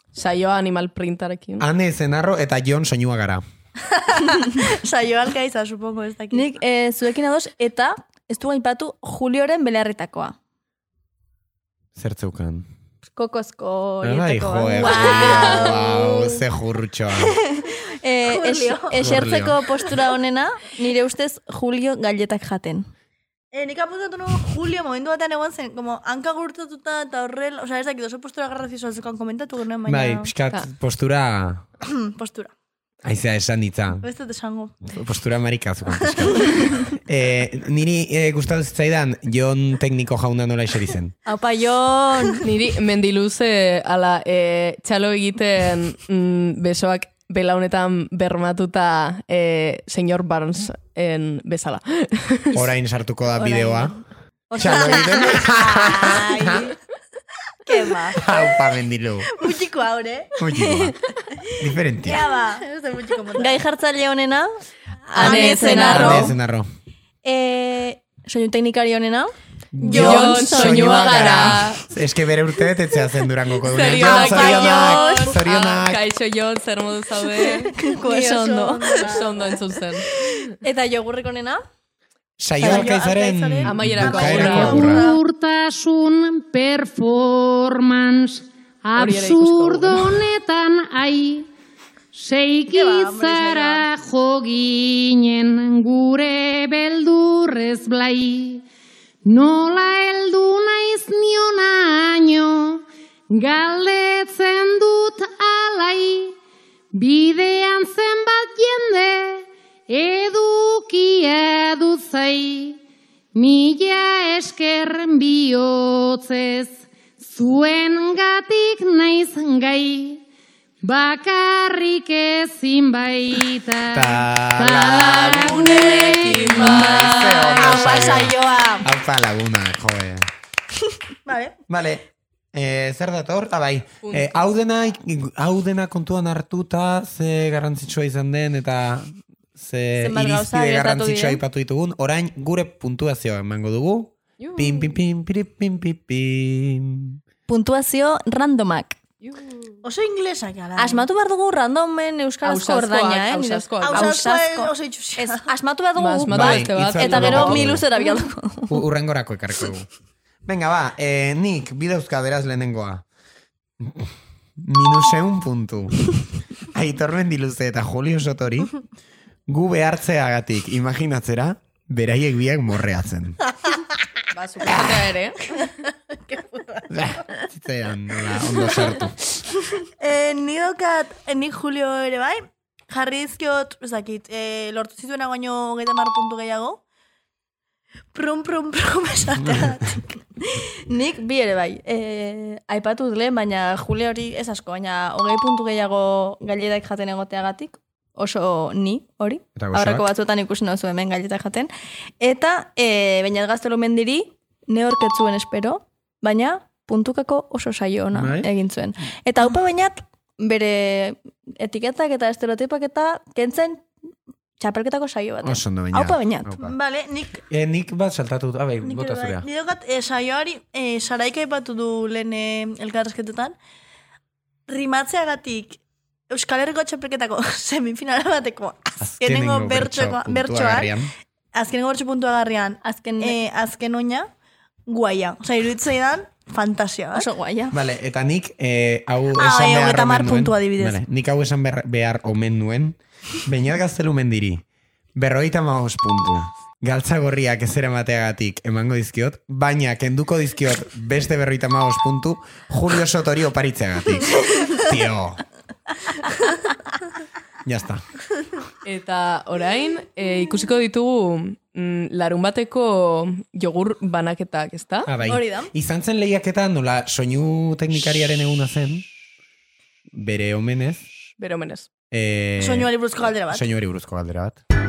Saioa animal printarekin. Ane zenarro eta Jon soinua gara. Saio alkaiza, supongo, ez dakit. Nik eh, zuekin ados, eta ez du gainpatu Julioren belarretakoa. Zertzeukan. Kokozko Ai, horietako Bai, joe, bat. Julio, wow, ze jurrutxoa. Eh, es, Julio. esertzeko Julio. postura honena, nire ustez Julio galletak jaten. Eh, nik apuntatu nuen Julio momentu batean egon zen, como hanka gurtatuta eta horrel, osea ez dakit oso postura garrazioa zekan komentatu genuen, baina... Bai, pixkat postura... postura. Aizea esan ditza. Ez dut esango. Postura marikazukan pixkat. eh, niri eh, gustatu zitzaidan Jon tekniko jauna nola eseri zen. Aupa jon! Niri mendiluze, ala, e, txalo egiten mm, besoak belaunetan bermatuta e, senyor Barnes en bezala. Orain sartuko da Orain. bideoa. Txalo egiten. Kema. Haupa mendilu. Mutxiko haure. Mutxikoa. Diferentia. Ja, ba. eh? Ez da mutxiko mota. Gai jartzaile honena, Ane Zenarro. Ane zenarro. eh, soinu teknikari honena, Eske bere urte betetzea zen durangoko duen. Zorionak, zorionak, Jon. Ah, zorionak. Kaixo Jon, zer modu zaude. Ko oso ondo. Oso ondo entzun zen. Eta jogurrek honena, Saio alkaizaren Amaierako bukaerako agurra. agurra. Urtasun performance Hori ere ikusko absurdo honetan ai ba, Seikitzara jo ginen gure beldurrez blai Nola heldu naiz nionaino galdetzen dut alai Bidean zenbat jende edukia dut zai Mila esker bihotzez, zuen gatik naiz gai, bakarrik ezin baita. Talagunekin Haupa saioa. Haupa laguna, joe. Vale. Vale. Eh, zer dator? Ah, bai. Eh, hau dena, hau dena kontuan hartuta, ze garrantzitsua izan den, eta ze Zenbat irizpide gauza gertatu garrantzitsua diren. aipatu ditugun, orain gure puntuazioa emango dugu. Pim, pim, pim, pim, pim, pim, pim. Puntuazio randomak. Oso inglesa eh? gara. Asmatu behar dugu randomen euskarazko Ausazkoak, ordaina, eh? nire- ausazkoak. Ausazko. Ausazkoa oso itxusia. Ez, asmatu behar dugu Ba, guk asmatu bai, Ba, bat, beste bat. eta gero Hitzaldi mi bat. luzera bialduko. U- Urrengorako ekarriko dugu. Venga, ba, eh, nik bidauzka beraz lehenengoa. Minuseun puntu. Aitor Mendiluze eta Julio Sotori gu behartzeagatik imaginatzera beraiek biak morreatzen. Ba, suposaka ere. Ba. Zitzean, nola, ondo sartu. eh, ni daukat, eh, nik Julio ere bai, jarri dizkiot, ez dakit, eh, lortu zituena baino hogeita hamar puntu gehiago. Prum, prum, prum, esatea. Nik bi ere bai. E, aipatu dut lehen, baina Julio hori ez asko, baina hogei puntu gehiago gailetak jaten egoteagatik. Oso ni hori. Eta gozoak. Aurreko batzuetan ikusi nauzu hemen gailetak jaten. Eta, e, baina gaztelu mendiri, neorketzuen espero, baina puntukako oso saio ona Bai. egin zuen. Eta upa bainat, bere etiketak eta estereotipak eta kentzen txapelketako saio bat. Oso ondo baina. Aupa bainat. Aupa. Vale, nik, Eh, nik bat saltatu dut, abai, nik bota ere bai. zurea. Ni daukat, eh, saioari, eh, saraika aipatu du lehen eh, elkarrezketetan, rimatzeagatik Euskal Herriko txapelketako semifinala bateko azkenengo bertsoa, bertsoan, Azkenengo bertso puntua garrian, azken, eh, azken oina, guaia. Osa, iruditzen dan, fantasia. eh? Bat. Oso guaia. Vale, eta nik eh, hau Ah, esan bai, behar hogeita hamar omen nuen. puntu adibidez. Vale, nik hau esan behar, behar omen nuen. Beñat gaztelu mendiri, berrogeita maoz puntu. Galtza gorriak ez eramateagatik emango dizkiot, baina kenduko dizkiot beste berrogeita maoz puntu Julio Sotori oparitzeagatik. Tio. Ya está. Eta orain, e, ikusiko ditugu mm, larun bateko jogur banaketak, ezta? Ah, bai. Izan zen lehiaketa nola soinu teknikariaren eguna zen, bere omenez. Bero menez. Eh, Soinuari buruzko galdera bat. Soinuari buruzko galdera bat.